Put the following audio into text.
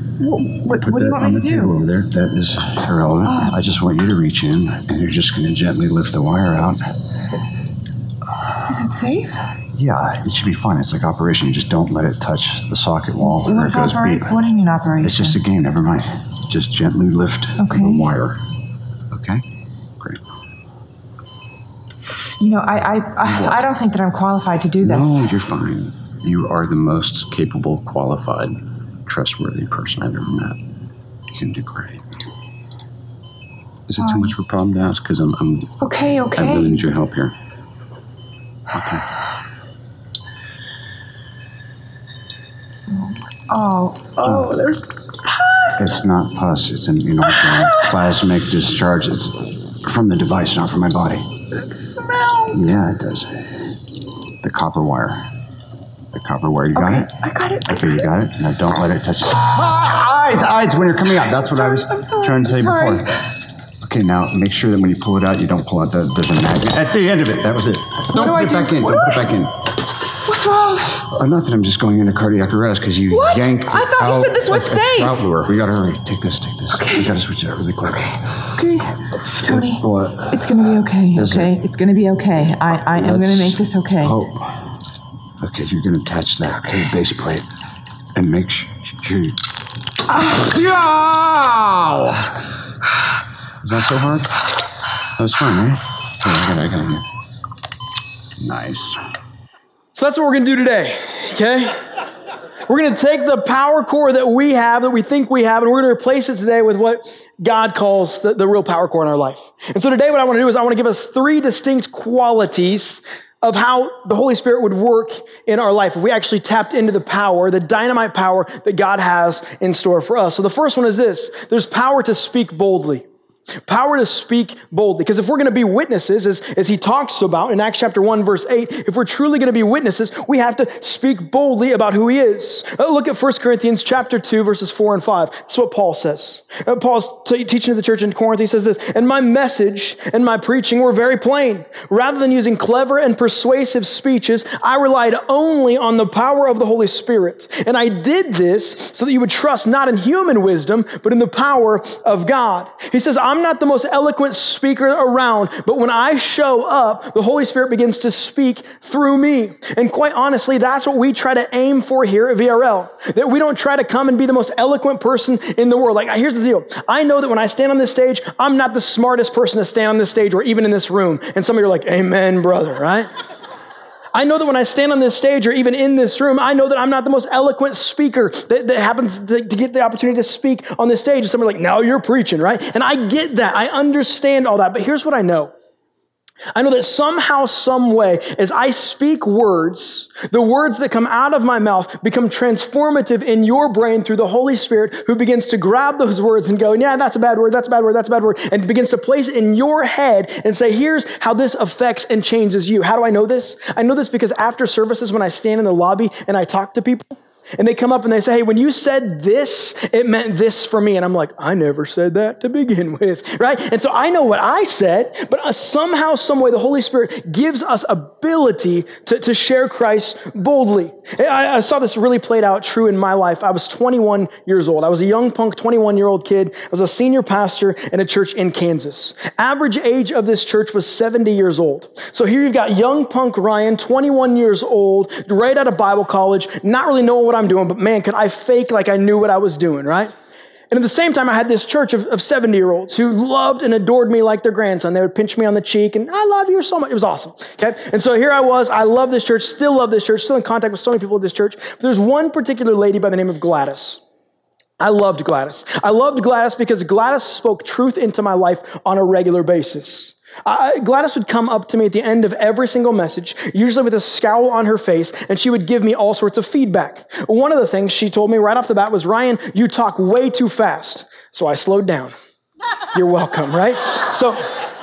What, what, Put what do you that want on me the to table do? over there. That is irrelevant. Oh. I just want you to reach in, and you're just going to gently lift the wire out. Is it safe? Yeah, it should be fine. It's like operation. You just don't let it touch the socket wall, or it What's goes operate? beep. What do you mean operation? It's just a game. Never mind. Just gently lift Okay. the wire. Okay. Great. You know, I, I, I, I don't think that I'm qualified to do this. No, you're fine. You are the most capable, qualified, trustworthy person I've ever met. You can do great. Is it too much of a problem to ask? Because I'm, I'm, Okay, I really need your help here. Okay. Oh, oh, there's It's not pus. It's an inorganic plasmic discharge. It's from the device, not from my body. it smells. Yeah, it does. The copper wire. The copper wire. You got Okay, it? I got it. Okay, you got it. Now don't let it touch. Ah, eyes, eyes when you're coming out. That's what I was trying to tell you before. Okay, now make sure that when you pull it out, you don't pull out the there's a magnet at the end of it. That was it. Don't do put I it do? back in. What Don't do put it back in. Wrong? Oh, uh, nothing. I'm just going into cardiac arrest because you What? yanked. I thought you out said this was like safe. lure. We gotta hurry. Take this. Take this. Okay. We gotta switch it out really quick. Okay, Tony. What? It's gonna be okay. Is it? okay, it's gonna be okay. I, I am gonna make this okay. hope. Okay, you're gonna attach that to the base plate and make sure you. Ah! Yow! Is that so hard? That was fun, right? Here, I got it. I got it. Nice. So that's what we're going to do today, okay? We're going to take the power core that we have, that we think we have, and we're going to replace it today with what God calls the, the real power core in our life. And so today, what I want to do is I want to give us three distinct qualities of how the Holy Spirit would work in our life if we actually tapped into the power, the dynamite power that God has in store for us. So the first one is this there's power to speak boldly. Power to speak boldly. Because if we're going to be witnesses, as, as he talks about in Acts chapter 1, verse 8, if we're truly going to be witnesses, we have to speak boldly about who he is. Uh, look at 1 Corinthians chapter 2, verses 4 and 5. That's what Paul says. Uh, Paul's t- teaching to the church in Corinth. He says this, and my message and my preaching were very plain. Rather than using clever and persuasive speeches, I relied only on the power of the Holy Spirit. And I did this so that you would trust not in human wisdom, but in the power of God. He says, I'm not the most eloquent speaker around, but when I show up, the Holy Spirit begins to speak through me. And quite honestly, that's what we try to aim for here at VRL. That we don't try to come and be the most eloquent person in the world. Like, here's the deal. I know that when I stand on this stage, I'm not the smartest person to stand on this stage or even in this room. And some of you are like, amen, brother, right? I know that when I stand on this stage or even in this room, I know that I'm not the most eloquent speaker that, that happens to, to, get the opportunity to speak on this stage. Somebody like, now you're preaching, right? And I get that. I understand all that. But here's what I know. I know that somehow, some way, as I speak words, the words that come out of my mouth become transformative in your brain through the Holy Spirit who begins to grab those words and go, yeah, that's a bad word, that's a bad word, that's a bad word, and begins to place it in your head and say, here's how this affects and changes you. How do I know this? I know this because after services, when I stand in the lobby and I talk to people, and they come up and they say, Hey, when you said this, it meant this for me. And I'm like, I never said that to begin with, right? And so I know what I said, but uh, somehow, some way, the Holy Spirit gives us ability to, to share Christ boldly. I, I saw this really played out true in my life. I was 21 years old. I was a young punk, 21 year old kid. I was a senior pastor in a church in Kansas. Average age of this church was 70 years old. So here you've got young punk Ryan, 21 years old, right out of Bible college, not really knowing what I'm doing, but man, could I fake like I knew what I was doing, right? And at the same time, I had this church of, of 70 year olds who loved and adored me like their grandson. They would pinch me on the cheek and I love you so much. It was awesome. Okay. And so here I was. I love this church, still love this church, still in contact with so many people at this church. But there's one particular lady by the name of Gladys. I loved Gladys. I loved Gladys because Gladys spoke truth into my life on a regular basis. Uh, Gladys would come up to me at the end of every single message, usually with a scowl on her face, and she would give me all sorts of feedback. One of the things she told me right off the bat was, Ryan, you talk way too fast. So I slowed down. You're welcome, right? So,